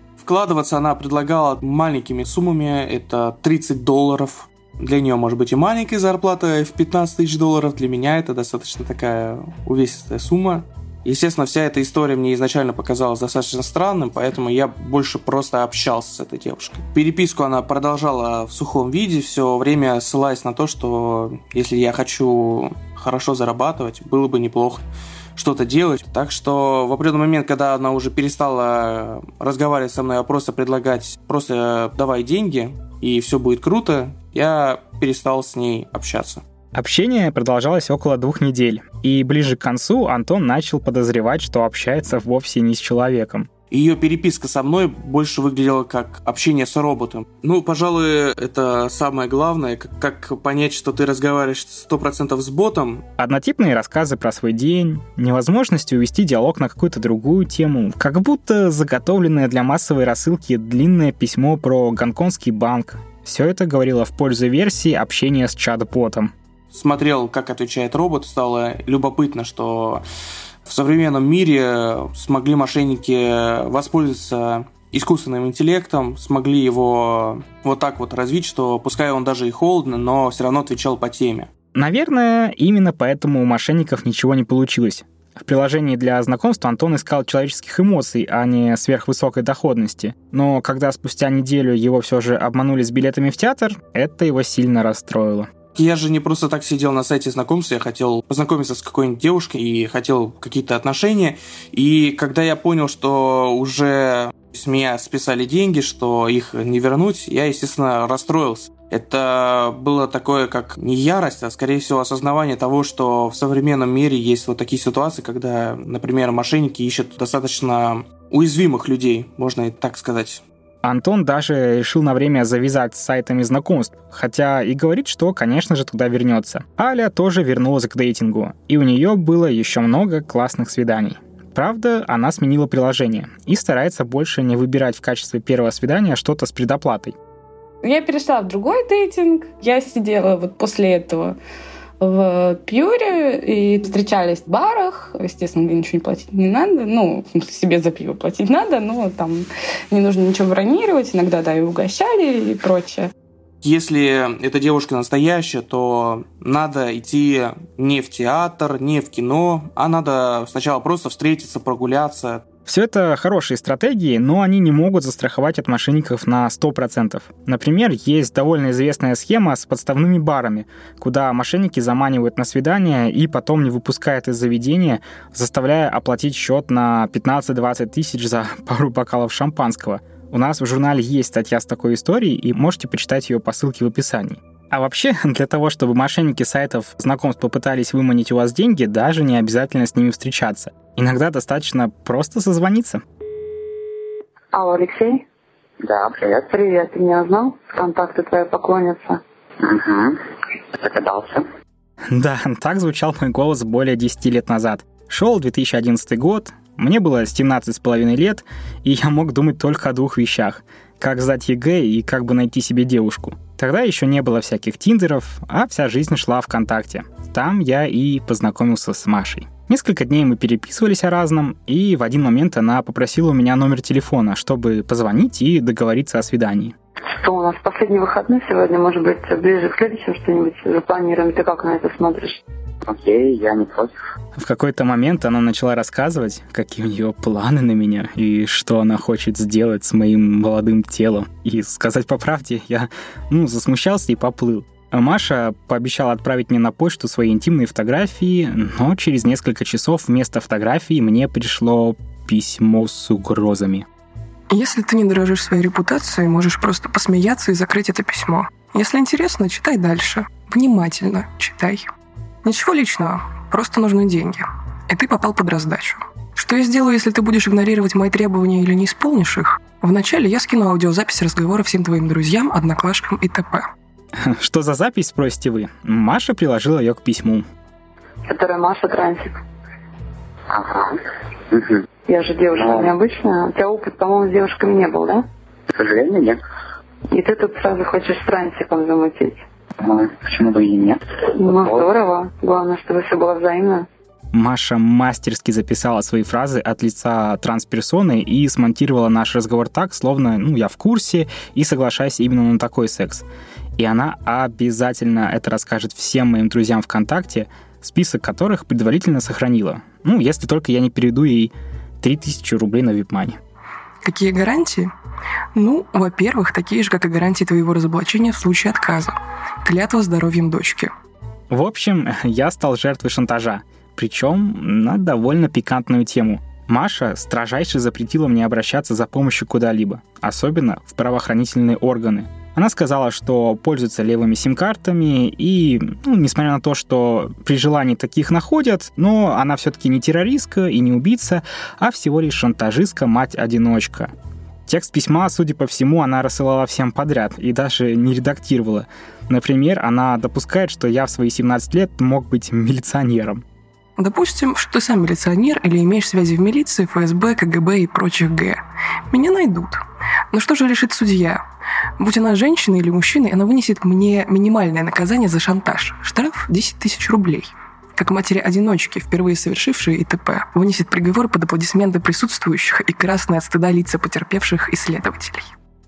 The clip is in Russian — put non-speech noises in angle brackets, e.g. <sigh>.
Вкладываться она предлагала маленькими суммами, это 30 долларов. Для нее может быть и маленькая зарплата в 15 тысяч долларов, для меня это достаточно такая увесистая сумма. Естественно, вся эта история мне изначально показалась достаточно странным, поэтому я больше просто общался с этой девушкой. Переписку она продолжала в сухом виде, все время ссылаясь на то, что если я хочу хорошо зарабатывать, было бы неплохо что-то делать. Так что в определенный момент, когда она уже перестала разговаривать со мной, а просто предлагать просто давай деньги, и все будет круто, я перестал с ней общаться. Общение продолжалось около двух недель, и ближе к концу Антон начал подозревать, что общается вовсе не с человеком. Ее переписка со мной больше выглядела как общение с роботом. Ну, пожалуй, это самое главное, как, как понять, что ты разговариваешь 100% с ботом. Однотипные рассказы про свой день, невозможность увести диалог на какую-то другую тему, как будто заготовленное для массовой рассылки длинное письмо про гонконгский банк. Все это говорило в пользу версии общения с чат-ботом смотрел, как отвечает робот, стало любопытно, что в современном мире смогли мошенники воспользоваться искусственным интеллектом, смогли его вот так вот развить, что пускай он даже и холодно, но все равно отвечал по теме. Наверное, именно поэтому у мошенников ничего не получилось. В приложении для знакомства Антон искал человеческих эмоций, а не сверхвысокой доходности. Но когда спустя неделю его все же обманули с билетами в театр, это его сильно расстроило. Я же не просто так сидел на сайте знакомств, я хотел познакомиться с какой-нибудь девушкой и хотел какие-то отношения. И когда я понял, что уже с меня списали деньги, что их не вернуть, я, естественно, расстроился. Это было такое, как не ярость, а скорее всего осознавание того, что в современном мире есть вот такие ситуации, когда, например, мошенники ищут достаточно уязвимых людей, можно и так сказать. Антон даже решил на время завязать с сайтами знакомств, хотя и говорит, что, конечно же, туда вернется. Аля тоже вернулась к дейтингу, и у нее было еще много классных свиданий. Правда, она сменила приложение и старается больше не выбирать в качестве первого свидания что-то с предоплатой. Я перешла в другой дейтинг. Я сидела вот после этого в Пьюре и встречались в барах. Естественно, мне ничего не платить не надо. Ну, в смысле, себе за пиво платить надо, но там не нужно ничего бронировать. Иногда, да, и угощали и прочее. Если эта девушка настоящая, то надо идти не в театр, не в кино, а надо сначала просто встретиться, прогуляться. Все это хорошие стратегии, но они не могут застраховать от мошенников на 100%. Например, есть довольно известная схема с подставными барами, куда мошенники заманивают на свидание и потом не выпускают из заведения, заставляя оплатить счет на 15-20 тысяч за <laughs> пару бокалов шампанского. У нас в журнале есть статья с такой историей, и можете почитать ее по ссылке в описании. А вообще, <laughs> для того, чтобы мошенники сайтов знакомств попытались выманить у вас деньги, даже не обязательно с ними встречаться. Иногда достаточно просто созвониться. Алло, Алексей? Да, привет. Привет, ты меня узнал? Контакты твоей поклонницы. Угу. Догадался. Да, <laughs> так звучал мой голос более 10 лет назад. Шел 2011 год, мне было 17 с половиной лет, и я мог думать только о двух вещах. Как сдать ЕГЭ и как бы найти себе девушку. Тогда еще не было всяких тиндеров, а вся жизнь шла ВКонтакте. Там я и познакомился с Машей. Несколько дней мы переписывались о разном, и в один момент она попросила у меня номер телефона, чтобы позвонить и договориться о свидании. Что у нас последний выходной сегодня, может быть, ближе к следующему что-нибудь запланируем? Ты как на это смотришь? Окей, я не против. В какой-то момент она начала рассказывать, какие у нее планы на меня и что она хочет сделать с моим молодым телом. И сказать по правде, я ну, засмущался и поплыл. Маша пообещала отправить мне на почту свои интимные фотографии, но через несколько часов вместо фотографий мне пришло письмо с угрозами. Если ты не дорожишь своей репутацией, можешь просто посмеяться и закрыть это письмо. Если интересно, читай дальше. Внимательно читай. Ничего личного, просто нужны деньги. И ты попал под раздачу. Что я сделаю, если ты будешь игнорировать мои требования или не исполнишь их? Вначале я скину аудиозапись разговора всем твоим друзьям, одноклашкам и т.п. <laughs> Что за запись, спросите вы? Маша приложила ее к письму. Которая Маша Трансик. Ага. Угу. Я же девушка Ну. необычная. У тебя опыт, по-моему, с девушками не был, да? К сожалению, нет. И ты тут сразу хочешь с Трансиком замутить. Ну, почему бы и нет? Ну, Вот. здорово. Главное, чтобы все было взаимно. Маша мастерски записала свои фразы от лица трансперсоны и смонтировала наш разговор так, словно ну, я в курсе и соглашаюсь именно на такой секс. И она обязательно это расскажет всем моим друзьям ВКонтакте, список которых предварительно сохранила. Ну, если только я не переведу ей 3000 рублей на вип-мани. Какие гарантии? Ну, во-первых, такие же, как и гарантии твоего разоблачения в случае отказа. Клятва здоровьем дочки. В общем, <laughs> я стал жертвой шантажа, причем на довольно пикантную тему. Маша строжайше запретила мне обращаться за помощью куда-либо, особенно в правоохранительные органы. Она сказала, что пользуется левыми сим-картами, и, ну, несмотря на то, что при желании таких находят, но она все-таки не террористка и не убийца, а всего лишь шантажистка, мать-одиночка. Текст письма, судя по всему, она рассылала всем подряд и даже не редактировала. Например, она допускает, что я в свои 17 лет мог быть милиционером. Допустим, что ты сам милиционер или имеешь связи в милиции, ФСБ, КГБ и прочих Г. Меня найдут. Но что же решит судья? Будь она женщиной или мужчиной, она вынесет мне минимальное наказание за шантаж. Штраф 10 тысяч рублей. Как матери-одиночки, впервые совершившие ИТП, вынесет приговор под аплодисменты присутствующих и красные от стыда лица потерпевших исследователей.